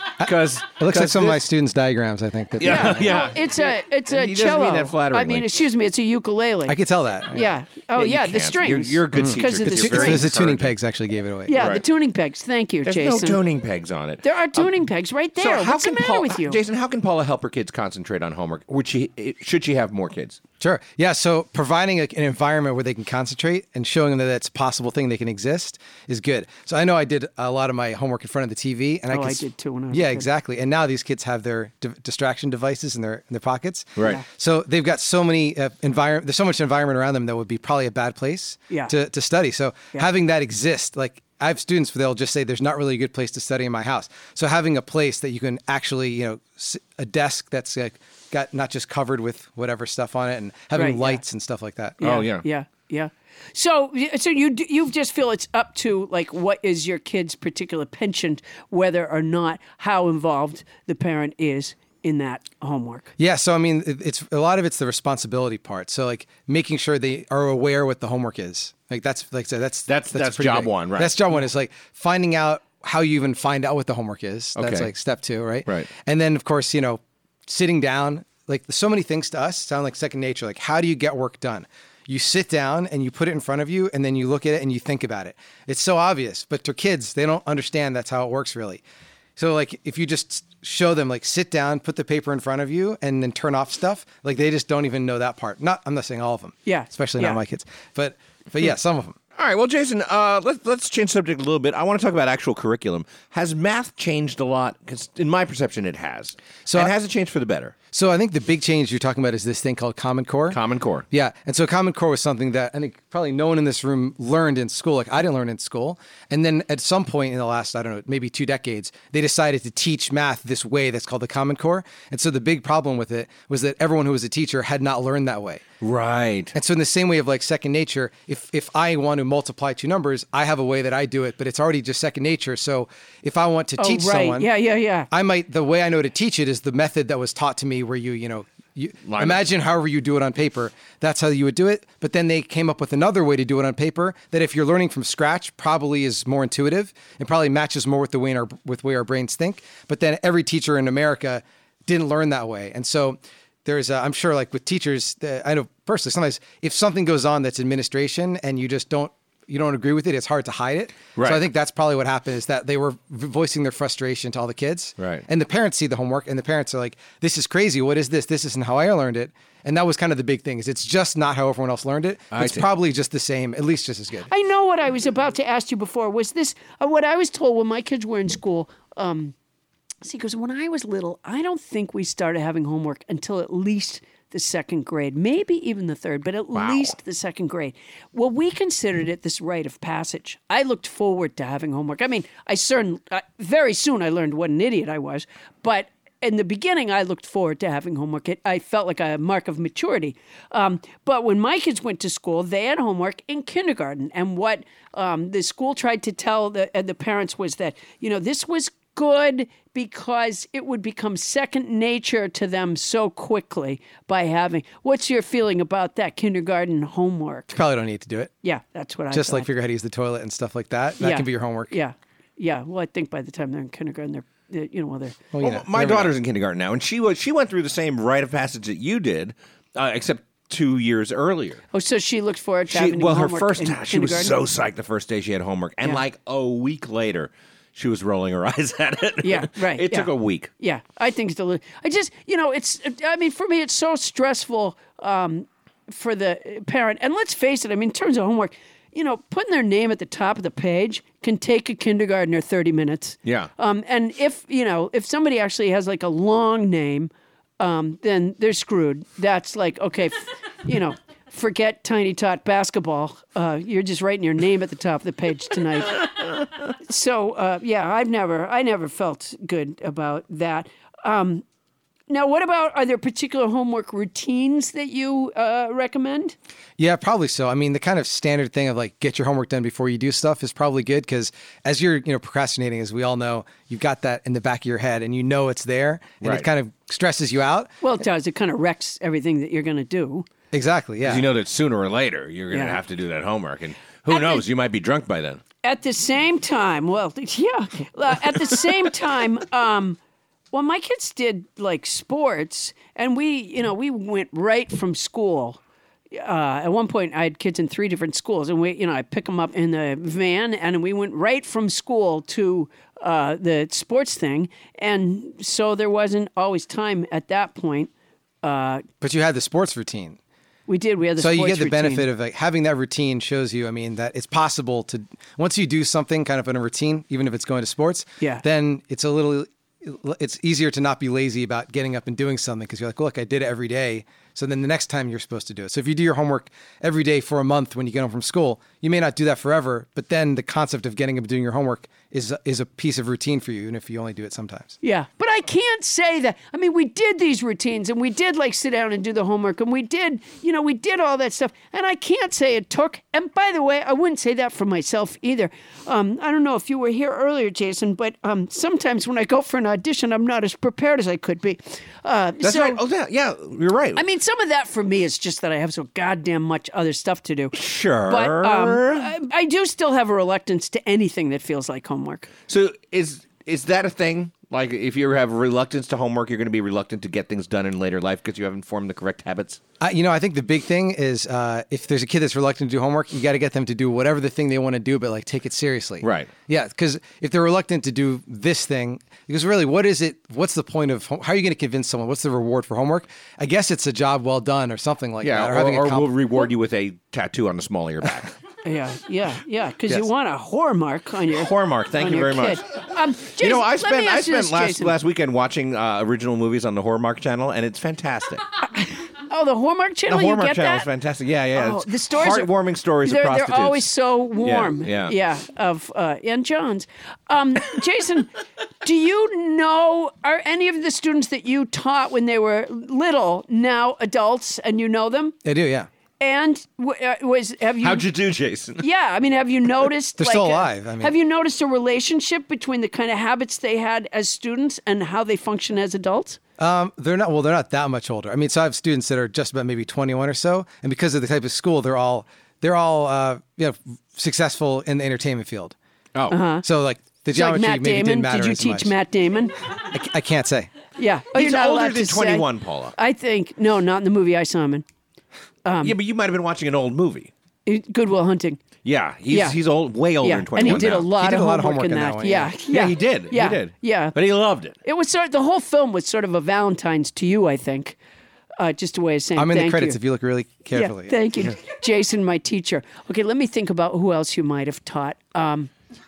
Because It looks like some of my students' diagrams. I think that yeah, yeah. it's a it's a He doesn't cello. mean I that mean, flatteringly. excuse me, it's a ukulele. I could tell that. yeah. Oh you yeah, the can't. You're- strings. you're a good teacher because of the 'cause you're It's- very- strings. it's the tuning encouraging. pegs actually gave it away. Yeah, the Right. tuning pegs. Thank you, There's Jason. no tuning pegs on it. There are tuning pegs right there. So how What's can the matter Paul- with you? Jason? How can Paula help her kids concentrate on homework? Would she? eh, Should she have more kids? Sure. Yeah. So providing a, an environment where they can concentrate and showing them that that's a possible thing they can exist is good. So I know I did a lot of my homework in front of the TV, and I, Oh, could I s- did too when I was a yeah, kid. exactly. And now these kids have their di- distraction devices in their in their pockets. Right. Yeah. So they've got so many uh, environment. There's so much environment around them that would be probably a bad place Yeah. to to study. So having that exist, like. I have students they'll just say there's not really a good place to study in my house. So having a place that you can actually, you know, s- a desk that's like got not just covered with whatever stuff on it and having Right, yeah. lights and stuff like that. Oh, yeah. yeah, yeah. So, so you d- you just feel it's up to like what is your kid's particular penchant, whether or not how involved the parent is in that homework. Yeah, so I mean, it- it's a lot of it's the responsibility part. So like making sure they are aware what the homework is. Like that's like so that's That's- that's pretty job big. one, right. That's job one is like finding out how you even find out what the homework is. That's Okay. like step two, right? Right. And then of course you know sitting down. Like so many things to us sound like second nature. Like how do you get work done? You sit down and you put it in front of you, and then you look at it and you think about it. It's so obvious, but to kids, they don't understand that's how it works really. So like if you just show them like sit down, put the paper in front of you, and then turn off stuff, like they just don't even know that part. Not I'm not saying all of them. Yeah. Especially Yeah. not my kids. But but yeah, some of them. All right, well, Jason, uh, let's let's change subject a little bit. I want to talk about actual curriculum. Has math changed a lot? Because in my perception, it has. So So and I- has it changed for the better? So I think the big change you're talking about is this thing called Common Core. Common Core. Yeah, and so Common Core was something that I think probably no one in this room learned in school. Like I didn't learn in school, and then at some point in the last I don't know maybe two decades, they decided to teach math this way. That's called the Common Core. And so the big problem with it was that everyone who was a teacher had not learned that way. Right. And so in the same way of like second nature, if if I want to multiply two numbers, I have a way that I do it, but it's already just second nature. So if I want to Oh, teach right. someone, Yeah, yeah, yeah. I might the way I know to teach it is the method that was taught to me where you, you know, you, Line up. imagine however you do it on paper. That's how you would do it. But then they came up with another way to do it on paper that if you're learning from scratch probably is more intuitive and probably matches more with the way in our with way our brains think. But then every teacher in America didn't learn that way. And so there's uh, I'm sure like with teachers uh, I know personally sometimes if something goes on that's administration and you just don't you don't agree with it, it's hard to hide it. Right. So I think that's probably what happened is that they were v- voicing their frustration to all the kids. Right. And the parents see the homework and the parents are like, this is crazy. What is this? This isn't how I learned it. And that was kind of the big thing is it's just not how everyone else learned it. I it's see. probably just the same, at least just as good. I know what I was about to ask you before. Was this uh, what I was told when my kids were in school? Um, see, because when I was little, I don't think we started having homework until at least the second grade, maybe even the third, but at least the second grade. Well, we considered it this rite of passage. I looked forward to having homework. I mean, I certain I, very soon I learned what an idiot I was, but in the beginning, I looked forward to having homework. It, I felt like a mark of maturity. Um, but when my kids went to school, they had homework in kindergarten. And what um, the school tried to tell the, uh, the parents was that, you know, this was good because it would become second nature to them so quickly by having. What's your feeling about that kindergarten homework? Probably don't need to do it. Yeah, that's what I Just like thought. figure out how to use the toilet and stuff like that. That Yeah. can be your homework. yeah, yeah. Well, I think by the time they're in kindergarten, they're, they're you know, well, they're Well, you Well, know, Oh, my you never know. daughter's in kindergarten now, and she was she went through the same rite of passage that you did, uh, except two years earlier. Oh, so she looked forward to She, having well, her homework first in time, she was so kindergarten? psyched the first day she had homework, and like a week later, she was rolling her eyes at it. Yeah, right, it yeah. took a week. Yeah, I think it's deli- I just, you know, it's. I mean, for me, it's so stressful um, for the parent. And let's face it. I mean, in terms of homework, you know, putting their name at the top of the page can take a kindergartner thirty minutes. Yeah. Um, and if you know, if somebody actually has like a long name, um, then they're screwed. That's like okay, f- you know. Forget tiny tot basketball. Uh, you're just writing your name at the top of the page tonight. so uh, yeah, I've never, I never felt good about that. Um, now, what about are there particular homework routines that you uh, recommend? Yeah, probably so. I mean, the kind of standard thing of like get your homework done before you do stuff is probably good because as you're you know procrastinating, as we all know, you've got that in the back of your head and you know it's there and Right. it kind of stresses you out. Well, it does. It kind of wrecks everything that you're going to do. Exactly. Yeah. You know that sooner or later you're going to Yeah. have to do that homework, and who knows, you might be drunk by then. At the same time, well, yeah. uh, At the same time, um, well, my kids did like sports, and we, you know, we went right from school. Uh, at one point, I had kids in three different schools, and we, you know, I pick them up in the van, and we went right from school to uh, the sports thing, and so there wasn't always time at that point. but you had the sports routine. We did. We had the so you sports get the routine. benefit of like having that routine shows you i mean that it's possible to once you do something kind of in a routine even if it's going to sports Yeah. then it's a little it's easier to not be lazy about getting up and doing something because you're like look i did it every day so then the next time you're supposed to do it so if you do your homework every day for a month when you get home from school you may not do that forever but then the concept of getting up and doing your homework is is a piece of routine for you even if you only do it sometimes Yeah, but I can't say that. I mean, we did these routines and we did like sit down and do the homework and we did, you know, we did all that stuff. And I can't say it took. And by the way, I wouldn't say that for myself either. Um, I don't know if you were here earlier, Jason, but um, sometimes when I go for an audition, I'm not as prepared as I could be. Uh, That's so, right. Oh yeah, yeah, you're right. I mean, some of that for me is just that I have so goddamn much other stuff to do. sure. But um, I, I do still have a reluctance to anything that feels like homework. So is is that a thing? Like if you have reluctance to homework, you're going to be reluctant to get things done in later life because you haven't formed the correct habits. I, you know, I think the big thing is uh, if there's a kid that's reluctant to do homework, you got to get them to do whatever the thing they want to do, but like take it seriously. Right. Yeah, because if they're reluctant to do this thing, because really, what is it? What's the point of? hom- How are you going to convince someone? What's the reward for homework? I guess it's a job well done or something like that. or, having a or comp- we'll reward you with a tattoo on the small of your back. Yeah, yeah, yeah. Because you Yes. want a whore mark on your Hallmark, thank on you your very much. kid. Um, Jason, you know, I let spent me I ask you spent this, last Jason. last weekend watching uh, original movies on the Hallmark Channel, and it's fantastic. Oh, the Hallmark the channel. you Hallmark get Channel is that? fantastic. Yeah, yeah. Oh, it's the stories are- heartwarming stories they're, of they're prostitutes. always so warm. yeah. of uh, and Johns. Um, Jason, do you know are any of the students that you taught when they were little now adults and you know them? They do, yeah. And w- uh, was have you? How'd you do, Jason? yeah, I mean, have you noticed? They're like, still uh, alive, I mean- have you noticed a relationship between the kind of habits they had as students and how they function as adults? Um, they're not well. They're not that much older. I mean, so I have students that are just about maybe 21 or so, and because of the type of school, they're all they're all uh, you know successful in the entertainment field. Oh, Uh-huh. So like the It's like geometry Matt maybe Damon. didn't matter Did you as teach much. Matt Damon? I, c- I can't say. Yeah, oh, He's you're not older allowed than to say. 21, Paula. I think no, not in the movie I saw him in. um, yeah, but you might have been watching an old movie. Goodwill Hunting. Yeah, he's Yeah. he's old, way older yeah, than and twenty-one. he did now. a lot, He did of, a lot of homework homework in in that. that one, yeah. yeah. yeah, Yeah, he did. Yeah, He did. Yeah, but he loved it. it was sort. the whole film was sort of a Valentine's to you, I think. Uh, just a way of saying I'm in thank the credits you. if you look really carefully. Yeah, thank you, Jason, my teacher. Okay, let me think about who else you might have taught. Um,